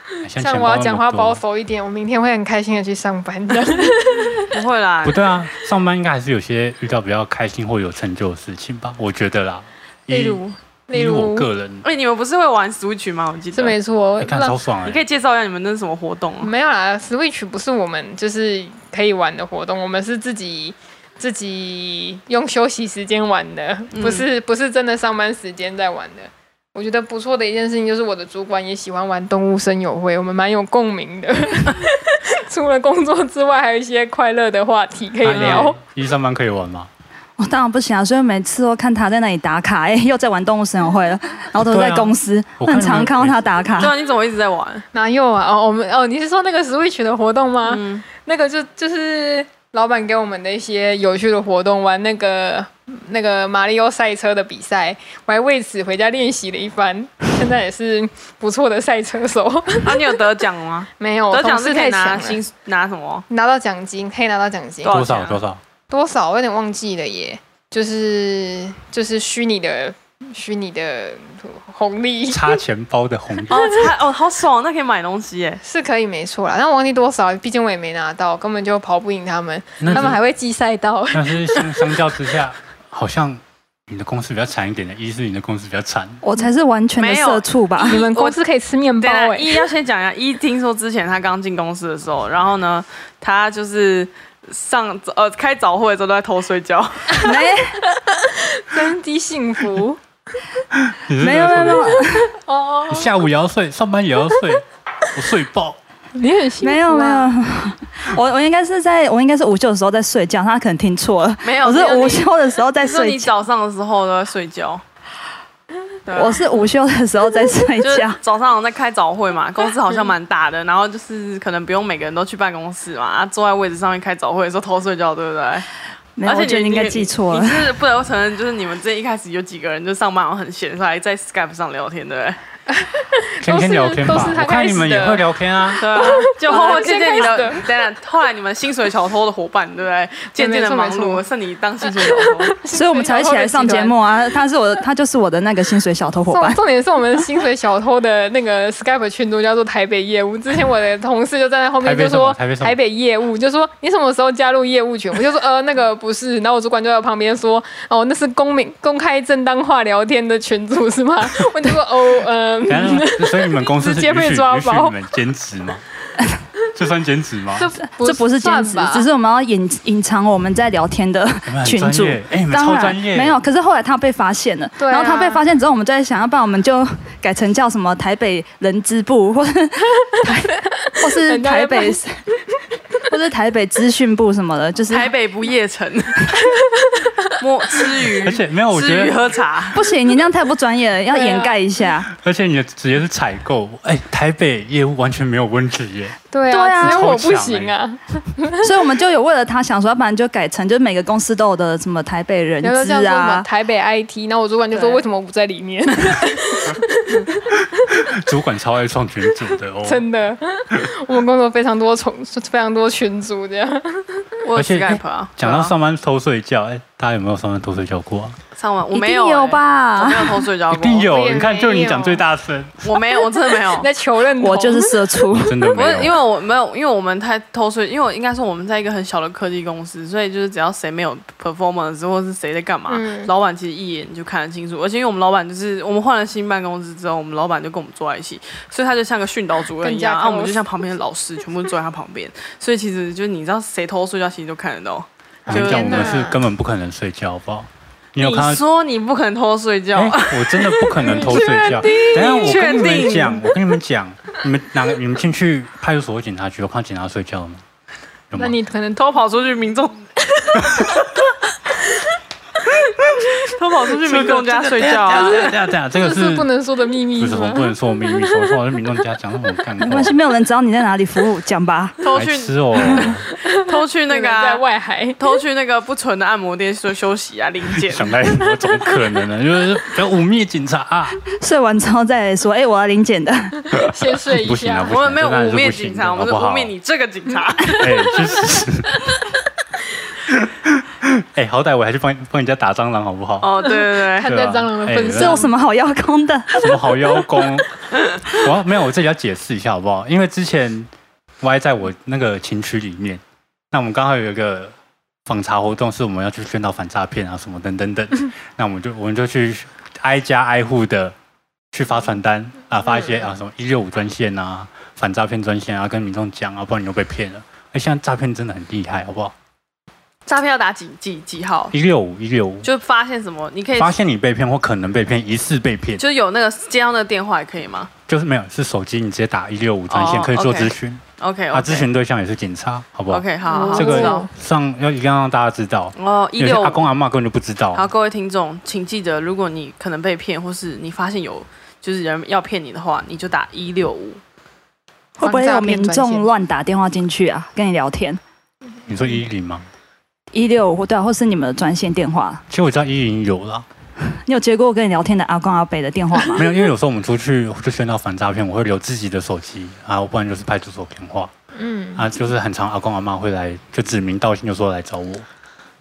像钱像包我要那么讲话多保守一点，我明天会很开心的去上班 的。对， 不会啦不，对啊，上班应该还是有些遇到比较开心或有成就的事情吧？我觉得啦，以例如，例以我如，呃个人，哎，你们不是会玩 Switch 吗？我记是得，没嗯错你，看超爽哎、你可以介绍一下你们那是什么活动啊？没有啦，Switch 不是我们就是可以玩的活动，我们是自己自己用休息时间玩的，嗯不是不是真的上班时间在玩的。我觉得不错的一件事情就是我的主管也喜欢玩动物声友会，我们蛮有共鸣的。 除了工作之外，还有一些快乐的话题可以啊那你聊。一上班可以玩吗？我当然不行啊，所以每次都看他在那里打卡，哎、又在玩动物森友会了，然后都在公司，啊我看很你们常看到他打卡对。啊，你怎么一直在玩？啊哪有啊？哦，我们哦，你是说那个 Switch 的活动吗？嗯那个就就是老板给我们的一些有趣的活动，玩那个那个马里奥赛车的比赛，我还为此回家练习了一 番。现在也是不错的赛车手，啊，你有得奖吗？ 没有得奖同事是可太以强拿了薪拿什么？拿到奖金，可以拿到奖金多多少少钱啊多少？多少？我有点忘记了耶，就是就是虚拟的虚拟的红利。 插钱包的红哦，才哦，好爽，那可以买东西耶！是可以没错啦，但我忘记多少，毕竟我也没拿到，根本就跑不赢他们。那他们是还会记赛 道，但是相相较之下， 好像你的公司比较惨一点的，一是你的公司比较惨，我才是完全的没有社畜 吧？你们公司可以吃面包对哦哎、啊，一要先讲一下，一听说之前他刚进公司的时候，然后呢，他就是上呃开早会的时候都在偷睡觉，没真的幸 福没有没有没有哦 你，下午也要睡，上班也要睡，我睡 爆。你很幸福、没有没有，， 我我应该是在我应该是午休的时候在睡觉，他可能听错了。没有我是没有你午休的时候在你说睡你觉，早上的时候都在睡觉，对啊我是午休的时候在睡就是觉。早上我在开早会嘛，公司好像蛮大的，然后就是可能不用每个人都去办公室嘛，啊，坐在位置上面开早会的时候偷睡觉，对不对？没有，而我觉且得你你应该记错了你。是不得不承认，就是你们这一开始有几个人就上班好像很闲，所以还在 Skype 上聊天，对不对？天天聊天都吧是，他我看开你始的们也会聊天 啊。对啊， 就后后渐渐你的先开，当然后来你们薪水小偷的伙伴， 对不对？渐渐的忙没错碌，剩你当薪水小偷。所以我们才会起来上节目啊！他是我的，他就是我的那个薪水小偷伙重伴。重点是我们薪水小偷的那个 Skype 群组叫做台北业务。之前我的同事就站在后面就说台北什么台北什么台北业务，就说你什么时候加入业务群？我就说呃那个不是。然后我主管就在旁边说哦那是公民公开正当化聊天的群组是吗？ 我就说哦嗯、等一下所以你们公司是直允接许被允许抓包你们兼职 吗？这算兼职吗？这这不是兼职算吧，只是我们要隐隐藏我们在聊天的你们很群专主业。 哎你们超当然专业没有，可是后来他被发现了，对啊然后他被发现之后，我们就在想，要不然我们就改成叫什么台北人资部，或是台或是人家台在北， 或是台北资讯部什么的，就是台北不夜城，摸吃鱼，而且没有我觉得吃鱼喝茶，不行，你这样太不专业了，要掩盖一下。而且你的职业是采购，哎，台北业务完全没有问题耶。对对啊啊，只有我不超强行啊。所以我们就有为了他想说，要不然就改成，就每个公司都有的什么台北人然后资这样说嘛，啊，台北 IT，然后我主管就说对为什么我不在里面？。主管超爱创群组的哦 真的，我们工作非常多重，非常多群组这样。我有而且 Skype 啊。讲对到啊上班偷睡觉，哎，大家有没有上班偷睡觉过啊？上完，我一没定有欸有我吧没？有偷睡觉一过，定我有，也你看，就没你有讲最大声，我没有，我真的没有你。在求认同我就是 社畜。真的不没是因有为。我没有，因为我们太偷睡，因为我应该说我们在一个很小的科技公司，所以就是只要谁没有 performance 或是谁在干嘛，嗯老板其实一眼就看得清楚。而且因为我们老板就是我们换了新办公室之后，我们老板就跟我们坐在一起，所以他就像个训导主任一样，啊，更加靠我们就像旁边的老师，全部都坐在他旁边。所以其实就是你知道谁偷睡觉，其实都看得到。我跟你讲，我天哪们是根本不可能睡觉，好不好？你 有你看到说你不肯偷睡觉， 哎、我真的不可能偷睡觉。等一下我跟你们讲，我跟你们讲，你们哪个你们进去派出所、警察局，有看到警察睡觉了吗？有吗那？你可能偷偷跑出去民 众，偷跑出去民众家睡觉啊。对对对，这这个是是不能说的秘密不是是我吗？不能说我秘密，说错，是民众家讲什么干没关系，话？没有人知道你在哪里服务，讲吧。 偷白去痴哦！偷去那那个个啊、在外海，偷去那个不纯的按摩店休休息啊，零检。想太多，怎么可能呢？就是不要污蔑警察啊！睡完之后再说，哎、我要临检的。 先睡一不行下啊，我们没有这当然污是蔑不行警的察，我们是污好不好蔑你这个警 察。哎，去死！ 哎，好歹我还去帮帮人家打蟑螂，好不好？哦，对对对，看在蟑螂的份对啊这上有。什么好邀功的？什么好邀功？ 我要没有，我这里要解释一下好不好？因为之前歪在我那个情区里面，那我们刚好有一个访查活动，是我们要去宣导反诈骗啊什么等等等。那我们就我们就去挨家挨户的去发传单啊，发一些啊什么一六五专线啊、反诈骗专线啊，跟民众讲啊，不然你就被骗了。哎，现在诈骗真的很厉害，好不好？诈骗要打几几几号？一六五一六五，就发现什么，你可以发现你被骗或可能被骗，疑似被骗，就有那个接到那个电话也可以吗就是没有是手机，你直接打一六五专线哦可以做 OK 咨询。 ？OK，啊，咨询对象也是警察，好不好 OK，好好好，知这个道上要一定要让大家知道，哦，一有些六阿公阿妈根本就不知好，道。各位听众，请记得，如果你可能被骗，或是你发现有就是人要骗你的话，你就打一六五。会不会有民防诈骗专众线乱打电话进去啊，跟你聊天？你说一零吗？一六五对、啊，或是你们的专线电话。其实我知道一零有啦，你有接过跟你聊天的阿公阿伯的电 话嗯吗？没有，因为有时候我们出去就宣到反诈骗，我会留自己的手机啊，不然就是派出所电话嗯，啊，就是很常阿公阿妈会来，就指名道姓就说来找我，